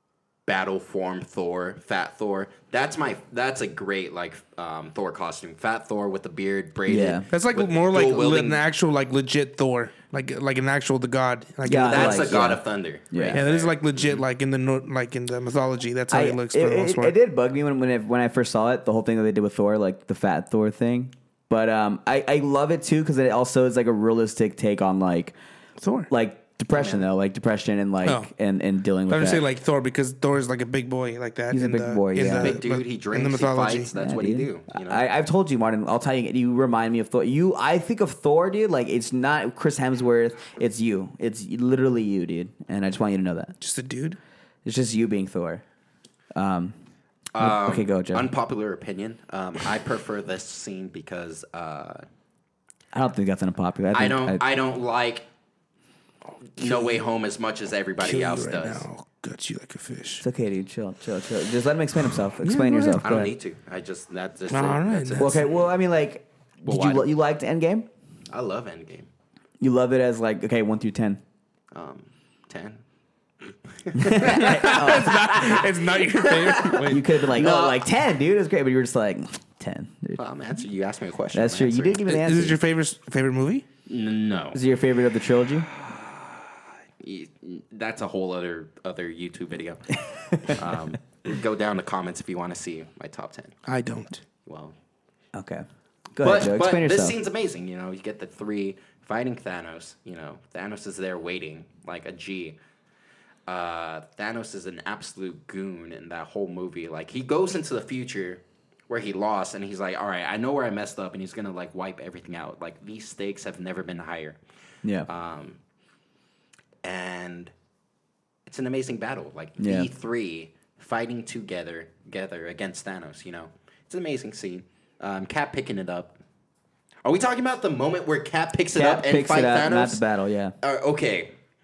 battle form Thor, Fat Thor. That's my that's a great like um, Thor costume. Fat Thor with the beard braided. Yeah. That's like with more like dual le- wielding- an actual like legit Thor, like like an actual the god. Like Yeah, in the- I That's like, the God yeah. of Thunder. Yeah. yeah, that is like legit, like in the nor- like in the mythology. That's how I- he looks it, for the most it- part. it did bug me when when I, when I first saw it, the whole thing that they did with Thor, like the fat Thor thing. But um, I, I love it too because it also is like a realistic take on like Thor. like depression though, like depression and like Oh. and and dealing with. I'm that. just saying like Thor because Thor is like a big boy like that. He's a in big the- boy, in yeah. the- Big dude, he drinks, in the he mythology. fights. That's Yeah, what he dude. do. You know? I, I've told you, Martin. I'll tell you. You remind me of Thor. You, I think of Thor, dude. Like it's not Chris Hemsworth. It's you. It's literally you, dude. And I just want you to know that Just a dude. it's just you being Thor. Um, okay, go, Joe. Unpopular opinion. Um, I prefer this scene because uh, I don't think that's unpopular. I think don't I, don't like No Way Home as much as everybody Kill you else right does. now. Gut you like a fish. It's okay, dude. Chill, chill, chill. Just let him explain himself. Explain go ahead. yourself. I Go don't ahead. need to. I just that's just All it. right, That's it. then. Well, okay. Well, I mean, like, Well, did you why- you liked Endgame? I love Endgame. You love it as like okay, one through ten. Um, ten. it's not your favorite. Wait. You could have been like, No. oh, like ten, dude. It was great, but you were just like ten. Dude. Well, I'm answering. You asked me a question. That's I'm true. You answering. didn't give an Is answer. this your favorite favorite movie? N- No, Is it your favorite of the trilogy? Y- that's a whole other other YouTube video. um, go down to comments if you want to see my top ten. I don't. Well, Okay. Go but, ahead, Joe. but Explain this yourself. scene's amazing. You know, you get the three fighting Thanos. You know, Thanos is there waiting like a G. Uh, Thanos is an absolute goon in that whole movie. Like he goes into the future where he lost, and he's like, "All right, I know where I messed up," and he's gonna like wipe everything out. Like these stakes have never been higher. yeah. Um, and it's an amazing battle. Like Yeah. the three fighting together, together against Thanos. You know, it's an amazing scene. Um, Cap picking it up. Are we talking about the moment where Cap picks it Cap up and picks fight it up, not Thanos? the battle. Yeah. Uh, okay,